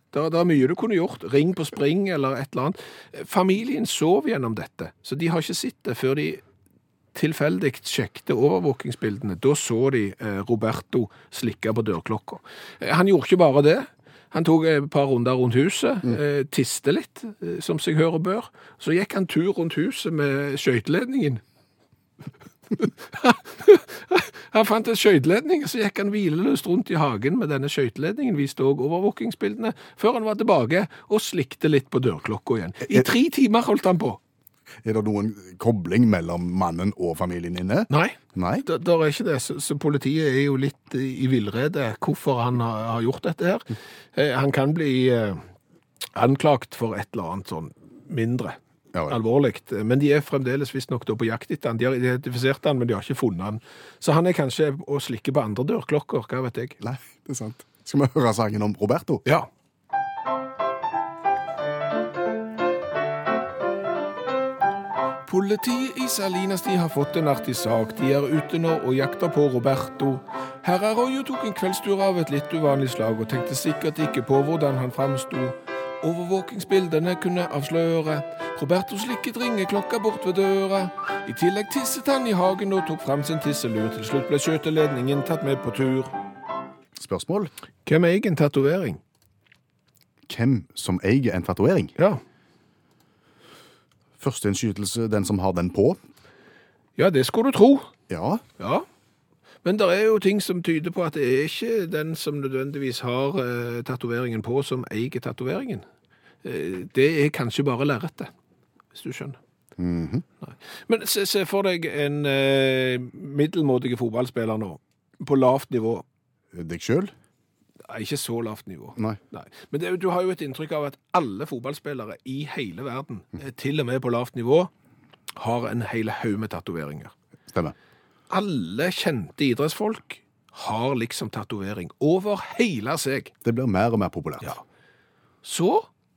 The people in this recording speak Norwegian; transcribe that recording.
Det er mye du kunne gjort. Ring på spring eller et eller annet. Familien sov gjennom dette, så de har ikke sett det før de tilfeldig sjekket overvåkingsbildene. Da så de eh, Roberto slikke på dørklokka. Eh, Han gjorde ikke bare det. Han tok eh, et par runder rundt huset, eh, tiste litt, eh, som seg hører bør. Så gikk han tur rundt huset med skøyteledningen. Han fant en skøyteledning, så gikk han hvileløst rundt i hagen med denne skøyteledningen, viste òg overvåkingsbildene, før han var tilbake og slikte litt på dørklokka igjen. I tre timer holdt han på. Er det noen kobling mellom mannen og familien inne? Nei, Nei? det det er ikke det. Så, så politiet er jo litt i villrede hvorfor han har, har gjort dette her. Eh, Han kan bli eh, anklagt for et eller annet sånn mindre. Ja vel. Alvorlig. Eh, Men de er fremdeles visstnok da på jakt etter han. De har identifisert han, men de har ikke funnet han. Så han er kanskje å slikke på andre dørklokker, hva vet jeg. Nei, det er sant. Skal vi høre sangen om Roberto? Ja. Politiet i Salinas de har fått en artig sak. De er ute nå og jakter på Roberto. Herr Arroyo tok en kveldstur av et litt uvanlig slag og tenkte sikkert ikke på hvordan han framsto. Overvåkingsbildene kunne avsløre. Roberto slikket ringeklokka bort ved døra. I tillegg tisset han i hagen og tok fram sin tisselur. Til slutt ble skjøteledningen tatt med på tur. Spørsmål? Hvem eier en tatovering? Hvem som eier en tatovering? Ja, Førsteinnskytelse den som har den på? Ja, det skulle du tro. Ja. Ja. Men det er jo ting som tyder på at det er ikke den som nødvendigvis har eh, tatoveringen på, som eier tatoveringen. Eh, det er kanskje bare lerretet, hvis du skjønner. Nei. Men se, se for deg en eh, middelmådig fotballspiller nå, på lavt nivå. Deg sjøl? Nei, ikke så lavt nivå. Nei. Nei. Men det, er jo- du har jo et inntrykk av at alle fotballspillere i hele verden, eh, til og med på lavt nivå, har en hel haug med tatoveringer. Stemmer. Alle kjente idrettsfolk har liksom tatovering over hele seg. Det blir mer og mer populært. Ja. Så